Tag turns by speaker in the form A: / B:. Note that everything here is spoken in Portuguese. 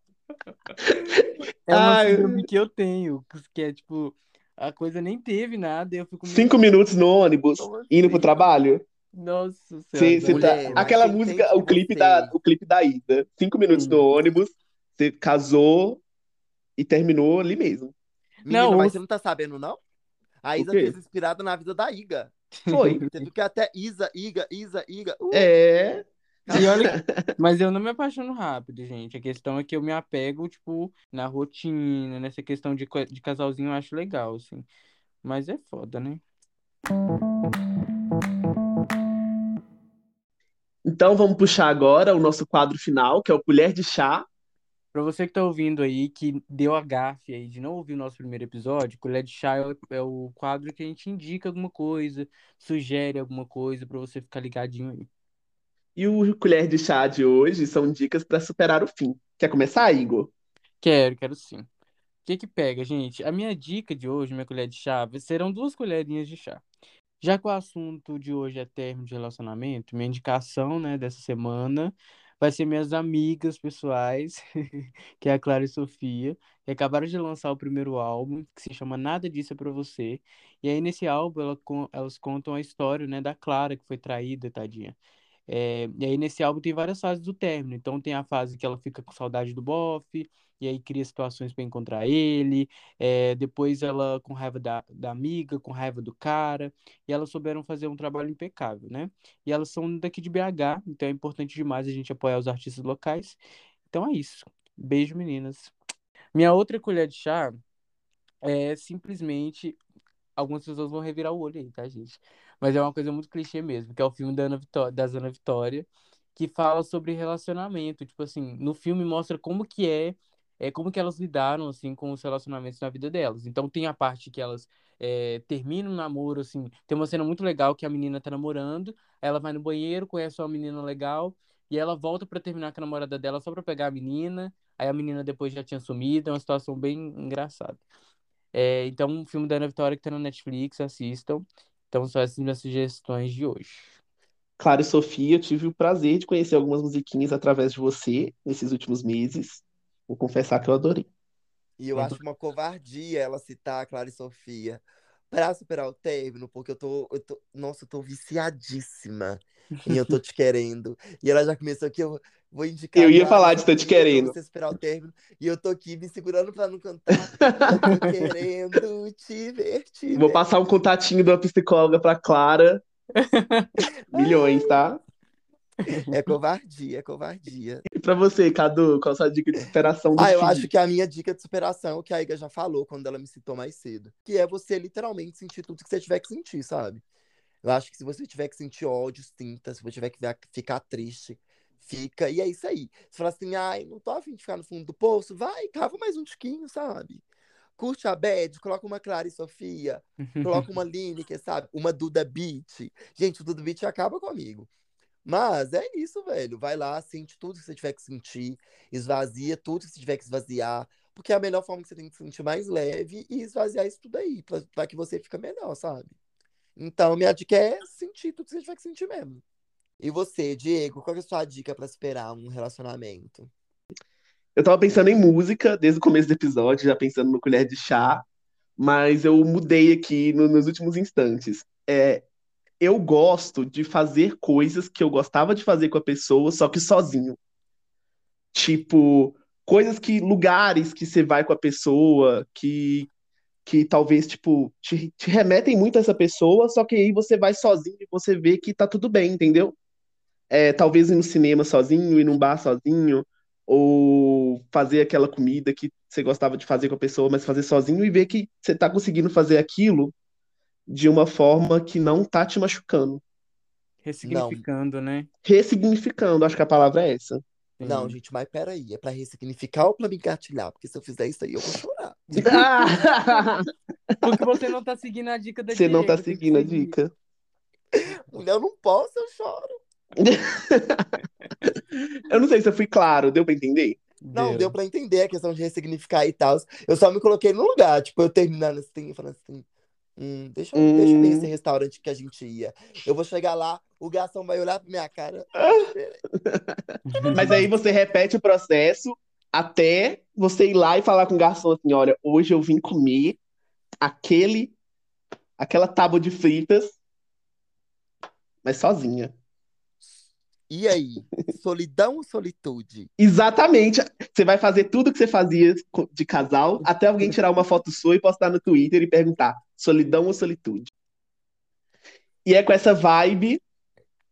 A: É uma
B: Ai.
A: que eu tenho, que é tipo, a coisa nem teve nada eu fico
B: Cinco minutos no ônibus, indo pro
C: assim?
B: trabalho.
A: Nossa
B: Cê-
A: senhora,
B: cê tá-
C: Mulher,
B: Aquela música, o clipe
C: você?
B: da, o clipe da ida. Cinco minutos no ônibus, você casou e terminou ali mesmo.
C: Menina,
A: Não,
C: mas você não tá sabendo, não? A Isa fez inspirada na vida da Iga.
B: Foi.
C: Você viu que até Isa, Iga, Isa, Iga. Uh,
B: É.
A: E olha, mas eu não me apaixono rápido, gente. A questão é que eu me apego, tipo, na rotina, nessa questão de, de casalzinho eu acho legal, assim. Mas é foda, né?
B: Então vamos puxar agora o nosso quadro final, que é o Colher de Chá.
A: Pra você que tá ouvindo aí, que deu a gafe aí de não ouvir o nosso primeiro episódio, Colher de Chá é o, é quadro que a gente indica alguma coisa, sugere alguma coisa pra você ficar ligadinho aí.
B: E o Colher de Chá de hoje são dicas para superar o fim. Quer começar, Igor?
A: Quero, quero sim. O que que pega, gente? A minha dica de hoje, minha colher de chá, serão duas colherinhas de chá. Já que o assunto de hoje é término de relacionamento, minha indicação, né, dessa semana vai ser minhas amigas pessoais, que é a Clara e Sofia, que acabaram de lançar o primeiro álbum, que se chama Nada Disso é Pra Você. E aí, nesse álbum, ela elas contam a história, né, da Clara, que foi traída, tadinha. É, e aí, nesse álbum, tem várias fases do término. Então, tem a fase que ela fica com saudade do bofe, e aí cria situações para encontrar ele. É, depois, ela com raiva da, da amiga, com raiva do cara. E elas souberam fazer um trabalho impecável, né? E elas são daqui de BH, então é importante demais a gente apoiar os artistas locais. Então é isso. Beijo, meninas. Minha outra colher de chá é simplesmente. Algumas pessoas vão revirar o olho aí, tá, gente? Mas é uma coisa muito clichê mesmo, que é o filme da Ana Vitó- da Ana Vitória, que fala sobre relacionamento. Tipo assim, no filme mostra como que é, é como que elas lidaram, assim, com os relacionamentos na vida delas. Então tem a parte que elas é, terminam o namoro, assim. Tem uma cena muito legal que a menina tá namorando, ela vai no banheiro, conhece uma menina legal, e ela volta pra terminar com a namorada dela só pra pegar a menina. Aí a menina depois já tinha sumido, é uma situação bem engraçada. É, então, um filme da Ana Vitória que tá na Netflix, assistam. Então, são essas minhas sugestões de hoje.
B: Clara e Sofia, eu tive o prazer de conhecer algumas musiquinhas através de você nesses últimos meses. Vou confessar que eu adorei.
C: E eu acho uma covardia ela citar a Clara e Sofia pra superar o término, porque eu tô, eu tô. Nossa, eu tô viciadíssima em Eu Tô Te Querendo. E ela já começou aqui, eu vou indicar.
B: Eu ia
C: e
B: falar de Tô Te Querendo.
C: Você superar o término. E eu tô aqui me segurando pra não cantar. Eu tô querendo te ver, te
B: Vou
C: ver.
B: passar um contatinho uma psicóloga pra Clara. Milhões, tá?
C: É covardia, é covardia.
B: Pra você, Cadu, qual a sua dica de superação do
C: Ah, eu acho que a minha dica de superação é o que a Iga já falou quando ela me citou mais cedo. Que é você literalmente sentir tudo que você tiver que sentir, sabe? Eu acho que se você tiver que sentir ódio, sinta. Se você tiver que ficar triste, fica. E é isso aí. Se falar assim, ai, não tô afim de ficar no fundo do poço, vai, cava mais um tiquinho, sabe? Curte a bad, coloca uma Clara e Sofia, coloca uma Lineker, sabe? Uma Duda Beat. Gente, o Duda Beat acaba comigo. Mas é isso, velho. Vai lá, sente tudo que você tiver que sentir, esvazia tudo que você tiver que esvaziar. porque é a melhor forma que você tem de se sentir mais leve e esvaziar isso tudo aí, pra, pra que você fica melhor, sabe? Então, minha dica é sentir tudo que você tiver que sentir mesmo. E você, Diego, qual é a sua dica pra esperar um relacionamento?
B: Eu tava pensando em música desde o começo do episódio, já pensando no colher de chá, mas eu mudei aqui no- nos últimos instantes. É, eu gosto de fazer coisas que eu gostava de fazer com a pessoa, só que sozinho. Tipo, coisas que, lugares que você vai com a pessoa, que, que talvez, tipo, te, te remetem muito a essa pessoa, só que aí você vai sozinho e você vê que tá tudo bem, entendeu? É, talvez ir no cinema sozinho, ir num bar sozinho, ou fazer aquela comida que você gostava de fazer com a pessoa, mas fazer sozinho e ver que você tá conseguindo fazer aquilo de uma forma que não tá te machucando.
A: Ressignificando, né?
B: Ressignificando, acho que a palavra é essa.
C: Não, gente, mas peraí, é pra ressignificar ou pra me engatilhar? Porque se eu fizer isso aí, eu vou chorar.
A: Porque você não tá seguindo a dica da
B: Você não tá seguindo a dica.
C: Mulher, eu não posso, eu choro.
B: Eu não sei se eu fui claro, deu pra entender?
C: Não, deu pra entender a questão de ressignificar e tal. Eu só me coloquei no lugar, tipo, eu terminando assim, falando assim. Hum, deixa, eu, deixa eu ver
B: Hum.
C: esse restaurante que a gente ia. Eu vou chegar lá, o garçom vai olhar pra minha cara.
B: Mas aí você repete o processo até você ir lá e falar com o garçom assim, olha, hoje eu vim comer aquele, aquela tábua de fritas, mas sozinha.
C: E aí? Solidão ou solitude?
B: Exatamente. Você vai fazer tudo que você fazia de casal, até alguém tirar uma foto sua e postar no Twitter e perguntar: solidão ou solitude? E é com essa vibe